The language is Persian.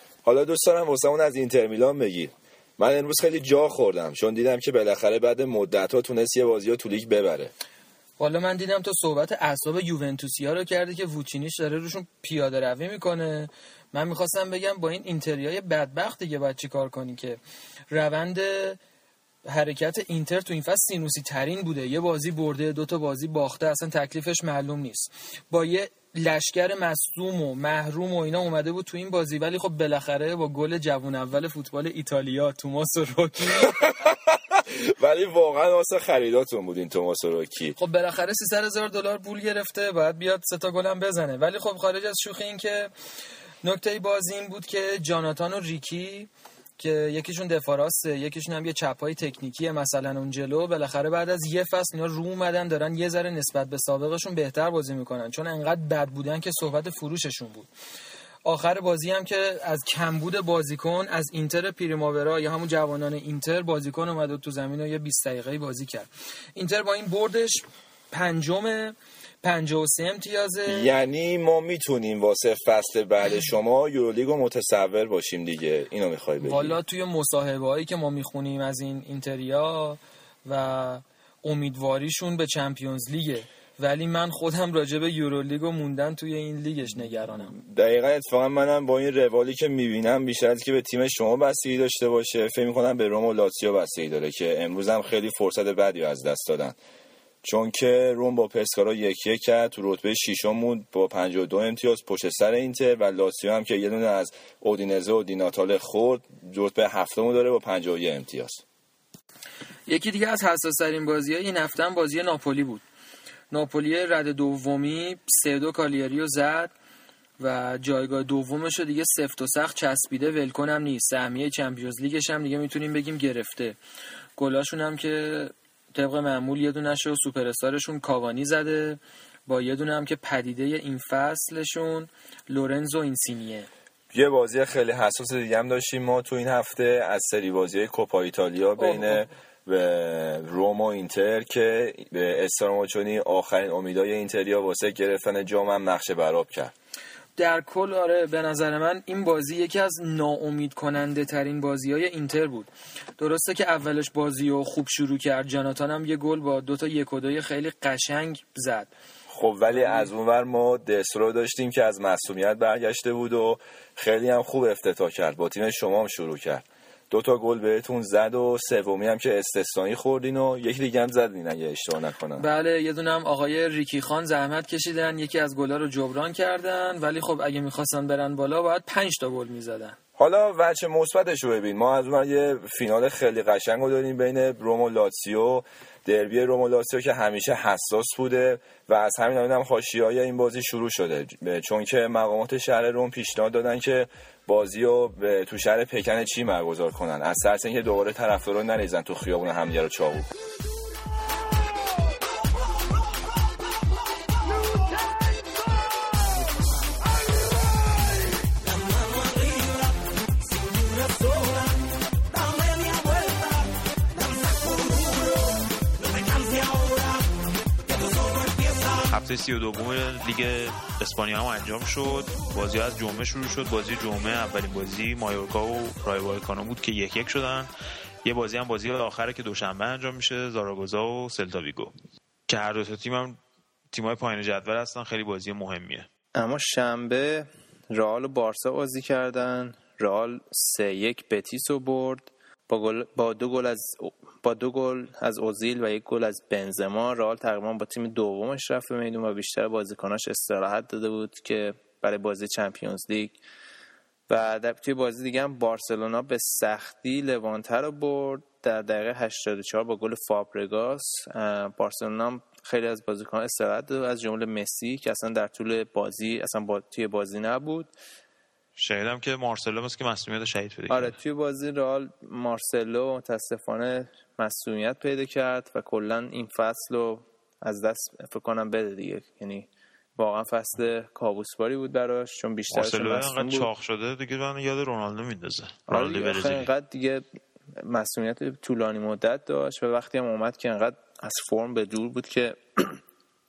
حالا دوست دارم واسه از اینتر میلان بگی. من امروز خیلی جا خوردم چون دیدم که بالاخره بعد مدت ها تونست یه بازی ها تو ببره. حالا من دیدم تو صحبت اعصاب یوونتوسیا رو کردی که ووچینیش داره روشون پیاده روی می‌کنه. من می‌خواستم بگم با این اینتریای بدبخت دیگه باید چی کار کنی که روند حرکت اینتر تو این فصل سینوسی ترین بوده. یه بازی برده دو تا بازی باخته اصلا تکلیفش معلوم نیست. با یه لشکر مصدوم و محروم و اینا اومده بود تو این بازی ولی خب بالاخره با گل جوون اول فوتبال ایتالیا توماس روکی. ولی واقعا واسه خریداتون بود این توماس روکی. خب بالاخره 300 هزار دلار پول گرفته باید بیاد سه تا گلم بزنه. ولی خب خارج از شوخی این که نکته بازی این بود که جاناتان و ریکی که یکیشون دفاراسته یکیشون هم یه چپای تکنیکیه مثلا اون جلو. بالاخره بعد از یه فصل اینا رو اومدن دارن یه ذره نسبت به سابقشون بهتر بازی می‌کنن. چون انقدر بد بودن که صحبت فروششون بود. آخر بازی هم که از کمبود بازیکن از اینتر پریماورا یا همون جوانان اینتر بازیکن اومد تو زمین و یه 20 دقیقه بازی کرد. اینتر با این بردش پنجم 53 امتیازه. یعنی ما می‌تونیم واسه فصل بعد شما یورولیگو متصور باشیم دیگه. اینو می‌خوای بگی. والا توی مصاحبه هایی که ما می‌خونیم از این اینتریا و امیدواریشون به چمپیونز لیگه. ولی من خودم راجع به یورولیگو موندن توی این لیگش نگرانم. دقیقا اتفاقا منم با این روالی که می‌بینم بیشتر از که به تیم شما بستگی داشته باشه فکر می‌کنم به روم و لاتسیو بستگی داره که امروز هم خیلی فرصت بدی از دست دادن. چون که روم با پسکارا یک یک کرد تو رتبه ششم موند با 52 امتیاز پشت سر اینتر و لاتسیو هم که یه دونه از اودینزه و دیناتاله خورد رتبه هفتم داره با 51 امتیاز. یکی دیگه از حساس ترین بازی های این هفته بازی ناپولی بود. ناپولی رد دومی سه دو کالیاری رو زد و جایگاه دومش رو دیگه سفت و سخت چسبیده ولکن هم نیست. سهمیه چمپیونز لیگش هم دیگه می‌تونیم بگیم گرفته. گلاشون هم که طبق معمول یه دونه و سوپر استارشون کاوانی زده با یه دونه هم که پدیده این فصلشون لورنزو اینسینیه. یه بازی خیلی حساس دیگه هم داشتیم ما تو این هفته از سری بازی کوپا ایتالیا بین روم و اینتر که به استراموچونی آخرین امیدای اینتریا واسه گرفتن جام هم نقشه براب کرد. در کل آره به نظر من این بازی یکی از ناامید کننده ترین بازی های اینتر بود. درسته که اولش بازی رو خوب شروع کرد. جاناتان هم یه گل با دوتا یک و خیلی قشنگ زد. خب ولی از اونور ما دسترو داشتیم که از مسئولیت برگشته بود و خیلی هم خوب افتتاح کرد. با تیم شما هم شروع کرد. دو تا گل بهتون زد و سومی هم که استثنایی خوردین و یکی دیگه هم زدین اگه اشتباه نکنم. بله یه دونه هم آقای ریکی خان زحمت کشیدن یکی از گلا رو جبران کردن ولی خب اگه می‌خواستن برن بالا باید 5 تا گل می‌زدن. حالا وجه مثبتش رو ببین. ما از اون یه فینال خیلی قشنگ رو داریم بین روم و لاتسیو. دربی روم و لاتسیو که همیشه حساس بوده و از همین هم های این بازی شروع شده. چون که مقامات شهر روم پیشنهاد دادن که بازی رو تو شهر پکن چی برگزار کنن؟ از سرس اینکه دوباره طرفدارا نریزن تو خیابون همدیگه رو چاقو. هفته سی و دوم لیگ اسپانیا هم انجام شد. بازی از جمعه شروع شد. بازی جمعه اولین بازی مایورکا و رای وایکانو بود که یک یک شدن. یه بازی هم بازی آخره که دوشنبه انجام میشه زاراگوزا و سلتاویگو که هر دو تا تیم هم تیمای پایین جدول هستن خیلی بازی مهمیه. اما شنبه رئال و بارسا بازی کردن. رئال سه یک بتیس رو برد. با, با دو گل از با دو گل از اوزیل و یک گل از بنزما رئال تقریبا با تیم دومش رفت به میدون و بیشتر بازیکناش استراحت داده بود که برای بازی چمپیونز لیگ. و در توی بازی دیگه هم بارسلونا به سختی لوانتر رو برد. در دقیقه 84 با گل فابرگاس بارسلونا خیلی از بازیکن استراحت داد از جمله مسی که اصلا در طول بازی اصلا با توی بازی نبود. شهیدم که مارسلو مثل که مسئولیت شهید پیدا آره توی بازی رئال مارسلو متاسفانه مسئولیت پیدا کرد و کلا این فصل رو از دست فکر کنم بده دیگه. یعنی واقعا فصل کابوسباری بود براش چون بیشترش انقدر چاق شده دیگه من یاد رونالدو میندازه. آره رونالدو انقدر دیگه مسئولیت طولانی مدت داشت و وقتی هم اومد که انقدر از فرم به دور بود که